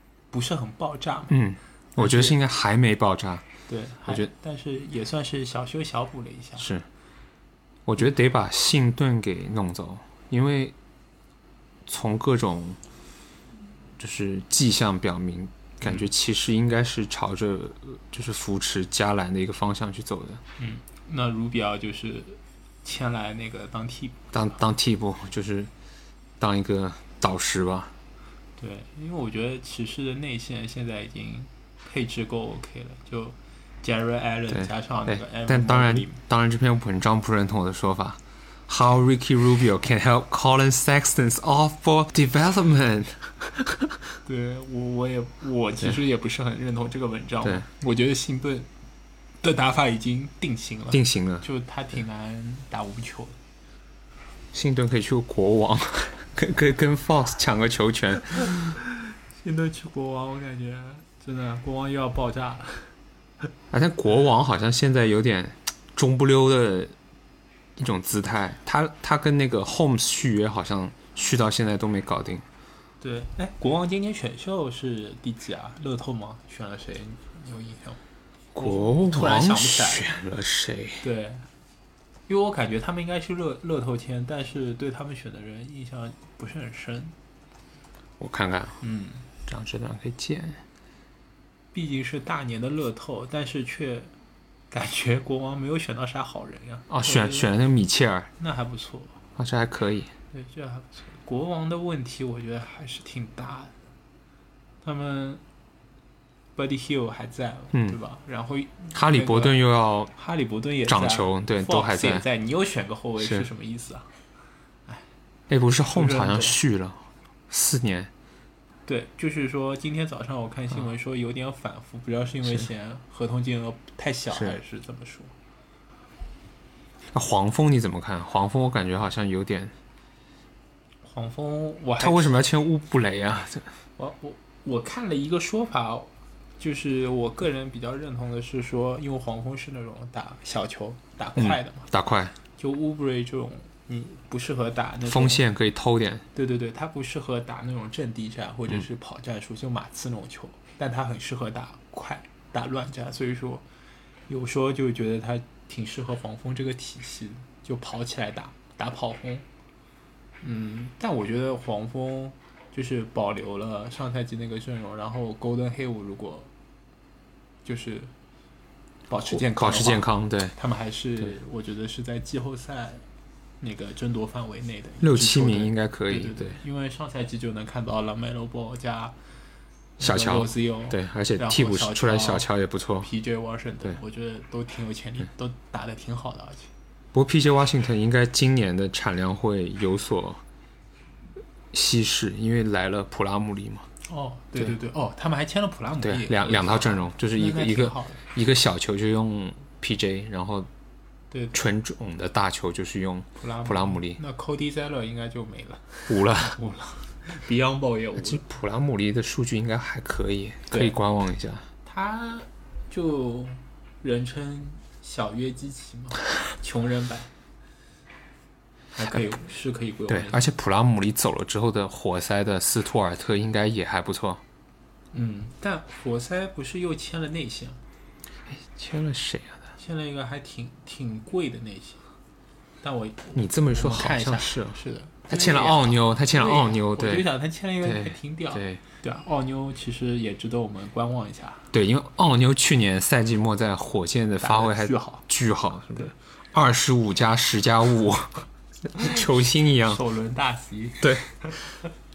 不是很爆炸嘛，嗯，我觉得是应该还没爆炸，对，我觉得，但是也算是小修小补了一下。是，我觉得得把信顿给弄走，因为从各种就是迹象表明，感觉其实应该是朝着呃就是扶持加兰的一个方向去走的，那卢比奥就是签来那个当替补。当当替补就是当一个导师吧。对，因为我觉得骑士的内线现在已经配置够 OK 了，就 Jerry 对 Allen 加上那对个 Evan，哎但当然 Mobley，当然这篇文章不认同我的说法。How Ricky Rubio can help Colin Sexton's off-ball development？对我我也我其实也不是很认同这个文章对，我觉得辛顿的打法已经定型了，定型了，就他挺难打无球的。信顿可以去个国王， 跟跟跟 Fox 抢个球权。辛顿去国王，我感觉真的国王又要爆炸了。啊，但国王好像现在有点中不溜的一种姿态，他他跟那个 Holmes 续约好像续到现在都没搞定。对，哎，国王今年选秀是第几啊？乐透吗？选了谁？你有印象吗？国突然想王不起来选了谁？对，因为我感觉他们应该是乐乐透签，但是对他们选的人印象不是很深。我看看，嗯，这样这段可以见。毕竟是大年的乐透，但是却感觉国王没有选到啥好人呀、哦，选我觉得选了那个米切尔，那还不错，啊，这还可以。对，这还不错。国王的问题我觉得还是挺大的，他们 Buddy Hill 还在，嗯对吧？然后哈里那个伯顿又要哈利伯顿也在掌球对都 Fox 还在也在。你又选个后卫是是什么意思啊？哎，不是 Holmes 是好像的续了四年，对，就是说今天早上我看新嗯闻说有点反复，不知道是因为嫌合同金额太小是还是怎么说。那黄蜂你怎么看？黄蜂我感觉好像有点，黄蜂，我还他为什么要签乌布雷啊？这我我我看了一个说法，就是我个人比较认同的是说，因为黄蜂是那种打小球打嗯快的嘛，打快就乌布瑞这种你不适合打那种锋，线可以偷点，对对对，他不适合打那种阵地战或嗯者是跑战术，就马刺那种球，但他很适合打快打乱战，所以说有时候就觉得他挺适合黄蜂这个体系，就跑起来打打跑轰。嗯，但我觉得黄蜂就是保留了上赛季那个阵容，然后 Golden Hill 如果就是保持健康，保持健，康，对，他们还是我觉得是在季后赛那个争夺范围内的六七名应该该可以，对对，因为上赛季就能看到了 Melo Ball 加小乔罗，斯尤、对，而且然后替补小出来小乔乔也不错， PJ Washington，对我觉得都挺有潜力，都打得挺好的，而且不过 P.J. Washington 应该今年的产量会有所稀释，因为来了普拉姆利嘛，哦，对对对，哦，他们还签了普拉姆对利，，两两套阵容，就是一个那一挺个好的一个小球就用 P.J.，然后对纯种的大球就是用普拉普拉姆利，那 Cody Zeller 应该就没了无了。 ，Beyond Ball 也无了啊其实普拉姆利的数据应该还可以，可对以观望一下。他就人称小约基奇 嘛，穷人版，还可以是可以归对，而且普拉姆利走了之后的活塞的斯图尔特应该也还不错。嗯，但活塞不是又签了内线，签了谁啊？签了一个还挺挺贵的内线，但我你这么说我们好看一下像是啊，是的，他签了奥妞，他签了对奥妞，我就对想他签了一个对还挺屌，对对啊，奥妞其实也值得我们观望一下，对，因为奥妞去年赛季末在火箭的发挥还打得巨好，巨好，是不是？二十五加十加五，球星一样。首轮大席，嗯 对，